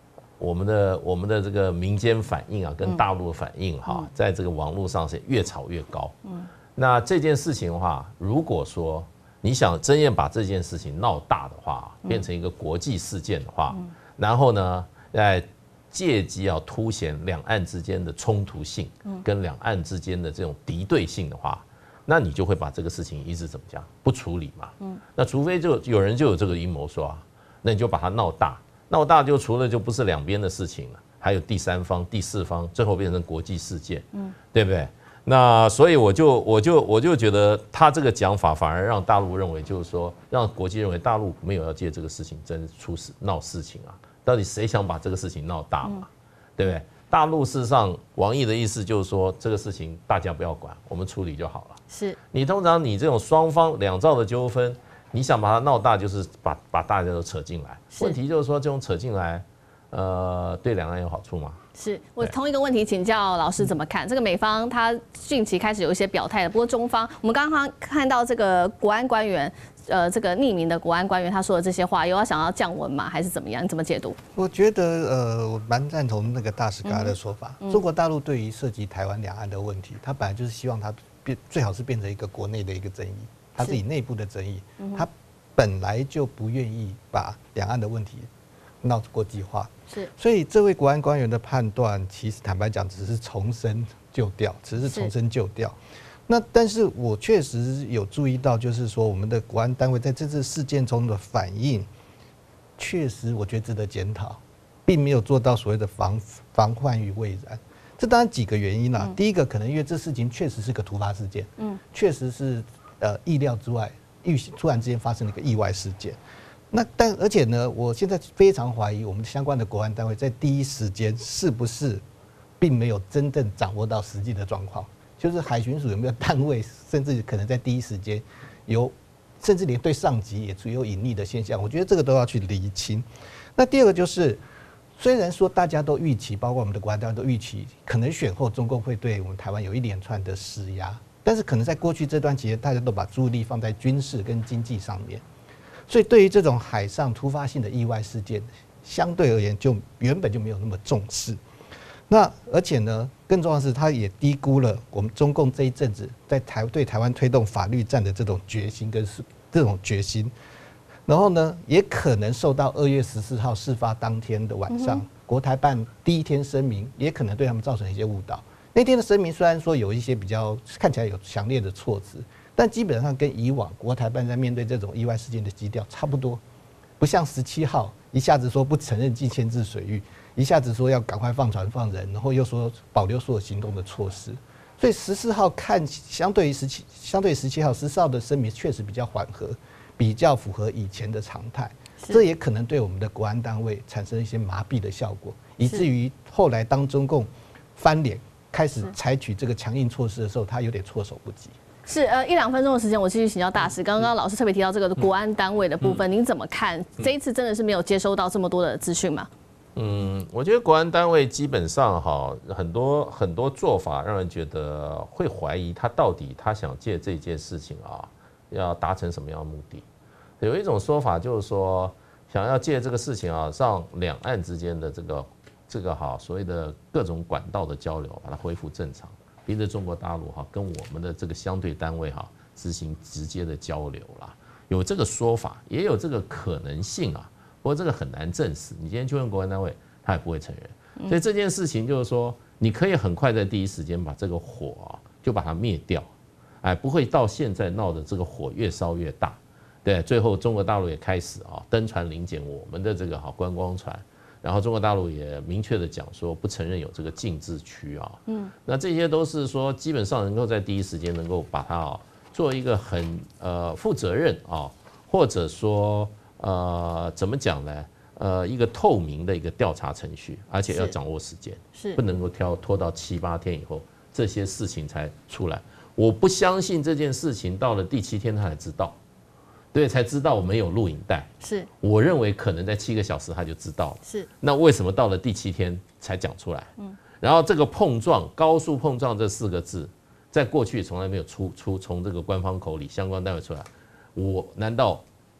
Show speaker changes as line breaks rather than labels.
我们的我们的这个民间反应啊，跟大陆的反应哈，在这个网络上是越炒越高。那这件事情的话，如果说。你想真要把这件事情闹大的话，变成一个国际事件的话，然后呢，在借机要凸显两岸之间的冲突性，跟两岸之间的这种敌对性的话，那你就会把这个事情一直怎么讲不处理嘛？嗯，那除非就有人就有这个阴谋说啊，那你就把它闹大，闹大就除了就不是两边的事情了，还有第三方、第四方，最后变成国际事件，嗯，对不对？那所以我就我就我就觉得他这个讲法反而让大陆认为就是说让国际认为大陆没有要借这个事情真出事闹事情啊，到底谁想把这个事情闹大嘛？对不对？大陆事实上王毅的意思就是说这个事情大家不要管，我们处理就好了。
是
你通常你这种双方两造的纠纷，你想把它闹大，就是把把大家都扯进来。问题就是说这种扯进来，呃，对两岸有好处吗？
是我同一个问题请教老师怎么看这个美方他近期开始有一些表态了，不过中方我们刚刚看到这个国安官员，呃，这个匿名的国安官员他说的这些话，有要想要降温吗？还是怎么样？你怎么解读？
我觉得呃，我蛮赞同那个大使刚才的说法。中国大陆对于涉及台湾两岸的问题，他本来就是希望它变最好是变成一个国内的一个争议，他自己内部的争议，他本来就不愿意把两岸的问题闹国际化。
是，
所以这位国安官员的判断，其实坦白讲，只是重生旧调，只是重生旧调。那但是我确实有注意到，就是说我们的国安单位在这次事件中的反应，确实我觉得值得检讨，并没有做到所谓的防防患于未然。这当然几个原因啦，第一个可能因为这事情确实是个突发事件，嗯，确实是呃意料之外，预突然之间发生了一个意外事件。那但而且呢，我现在非常怀疑我们相关的国安单位在第一时间是不是并没有真正掌握到实际的状况，就是海巡署有没有单位，甚至可能在第一时间有，甚至连对上级也有隐匿的现象，我觉得这个都要去厘清。那第二个就是虽然说大家都预期，包括我们的国安单位都预期，可能选后中共会对我们台湾有一连串的施压，但是可能在过去这段期间，大家都把注意力放在军事跟经济上面，所以对于这种海上突发性的意外事件，相对而言就原本就没有那么重视。那而且呢，更重要的是，他也低估了我们中共这一阵子在台对台湾推动法律战的这种决心跟这种决心。然后呢，也可能受到二月十四号事发当天的晚上，国台办第一天声明，也可能对他们造成一些误导。那天的声明虽然说有一些比较看起来有强烈的措辞，但基本上跟以往国台办在面对这种意外事件的基调差不多，不像十七号一下子说不承认禁牵制水域，一下子说要赶快放船放人，然后又说保留所有行动的措施。所以十四号看相对于十七，相对于十七号十四号的声明确实比较缓和。比较符合以前的常态，这也可能对我们的国安单位产生一些麻痹的效果，以至于后来当中共翻脸开始采取这个强硬措施的时候，他有点措手不及。
是呃一两分钟的时间，我继续请教大师。刚刚老师特别提到这个国安单位的部分，您怎么看？这一次真的是没有接收到这么多的资讯吗？
嗯，我觉得国安单位基本上哈很多很多做法，让人觉得会怀疑他到底他想借这件事情啊。要达成什么样的目的？有一种说法就是说，想要借这个事情啊，让两岸之间的这个这个哈所谓的各种管道的交流，把它恢复正常，逼着中国大陆哈跟我们的这个相对单位哈执行直接的交流啦。有这个说法，也有这个可能性啊。不过这个很难证实。你今天去问国安单位，他也不会承认。所以这件事情就是说，你可以很快在第一时间把这个火啊就把它灭掉。哎，不会到现在闹的这个火越烧越大，对，最后中国大陆也开始啊登船临检我们的这个哈观光船，然后中国大陆也明确的讲说不承认有这个禁制区啊，嗯，那这些都是说基本上能够在第一时间能够把它啊做一个很呃负责任啊，或者说呃怎么讲呢？呃一个透明的一个调查程序，而且要掌握时间，
是。
不能够挑拖到七八天以后这些事情才出来。我不相信这件事情到了第七天他才知道，对，才知道我没有录影带。
是，
我认为可能在七个小时他就知道了。
是，
那为什么到了第七天才讲出来？嗯，然后这个碰撞，高速碰撞这四个字，在过去从来没有出出从这个官方口里相关单位出来，我难道